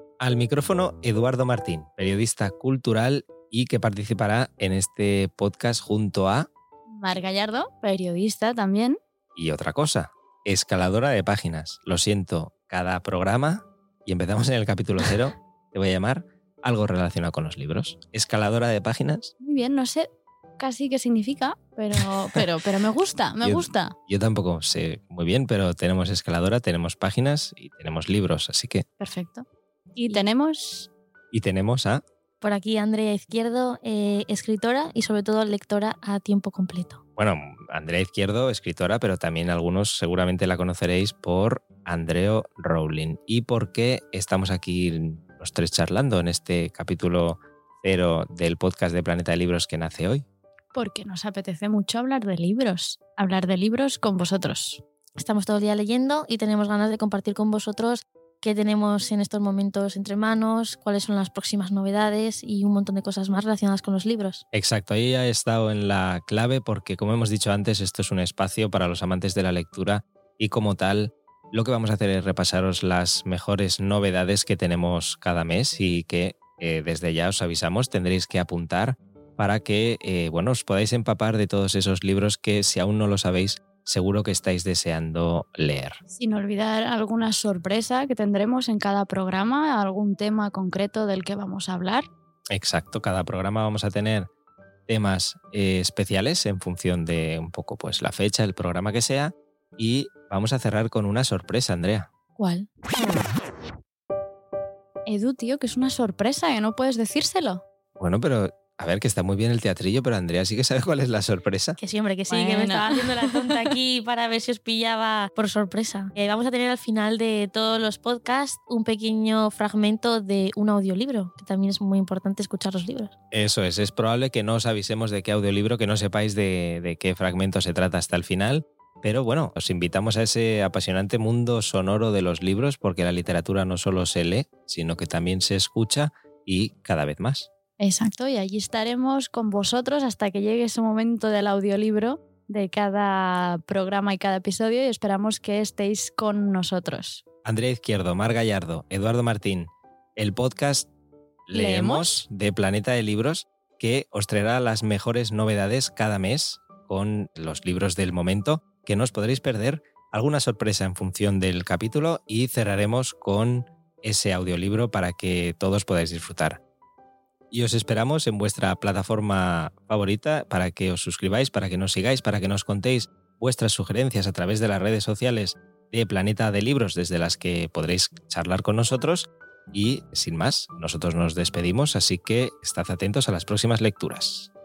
Al micrófono, Eduardo Martín, periodista cultural y que participará en este podcast junto a, Mar Gallardo, periodista también. y otra cosa, escaladora de páginas. Lo siento, cada programa, y empezamos en el capítulo cero, te voy a llamar algo relacionado con los libros. Escaladora de páginas, Muy bien, no sé casi qué significa, pero, pero, pero me gusta, me Yo- gusta. yo tampoco sé muy bien, pero tenemos escaladora, tenemos páginas y tenemos libros, así que... Perfecto. Y tenemos Y tenemos a... Por aquí Andrea Izquierdo, eh, escritora y sobre todo lectora a tiempo completo. Bueno, Andrea Izquierdo, escritora, pero también algunos seguramente la conoceréis por Andreo Rowling. ¿Y por qué estamos aquí los tres charlando en este capítulo cero del podcast de Planeta de Libros que nace hoy? Porque nos apetece mucho hablar de libros, hablar de libros con vosotros. Estamos todo el día leyendo y tenemos ganas de compartir con vosotros qué tenemos en estos momentos entre manos, cuáles son las próximas novedades y un montón de cosas más relacionadas con los libros. Exacto, ahí ha estado en la clave porque, como hemos dicho antes, esto es un espacio para los amantes de la lectura y como tal, lo que vamos a hacer es repasaros las mejores novedades que tenemos cada mes y que eh, desde ya os avisamos tendréis que apuntar para que eh, bueno, os podáis empapar de todos esos libros que si aún no lo sabéis, seguro que estáis deseando leer. Sin olvidar alguna sorpresa que tendremos en cada programa, algún tema concreto del que vamos a hablar. Exacto, cada programa vamos a tener temas eh, especiales en función de un poco pues la fecha, el programa que sea y vamos a cerrar con una sorpresa, Andrea. ¿Cuál? Edu, tío, que es una sorpresa, que no puedes decírselo. Bueno, pero a ver, que está muy bien el teatrillo, pero Andrea sí que sabe cuál es la sorpresa. Que sí, hombre, que sí, que me estaba haciendo la tonta aquí para ver si os pillaba por sorpresa. Eh, vamos a tener al final de todos los podcasts un pequeño fragmento de un audiolibro, que también es muy importante escuchar los libros. Eso es, es probable que no os avisemos de qué audiolibro, que no sepáis de, de qué fragmento se trata hasta el final. Pero bueno, os invitamos a ese apasionante mundo sonoro de los libros, porque la literatura no solo se lee, sino que también se escucha y cada vez más. Exacto, y allí estaremos con vosotros hasta que llegue ese momento del audiolibro de cada programa y cada episodio y esperamos que estéis con nosotros. Andrea Izquierdo, Mar Gallardo, Eduardo Martín, el podcast Leemos de Planeta de Libros que os traerá las mejores novedades cada mes con los libros del momento que no os podréis perder, alguna sorpresa en función del capítulo y cerraremos con ese audiolibro para que todos podáis disfrutar. Y os esperamos en vuestra plataforma favorita para que os suscribáis, para que nos sigáis, para que nos contéis vuestras sugerencias a través de las redes sociales de Planeta de Libros desde las que podréis charlar con nosotros. Y sin más, nosotros nos despedimos, así que estad atentos a las próximas lecturas.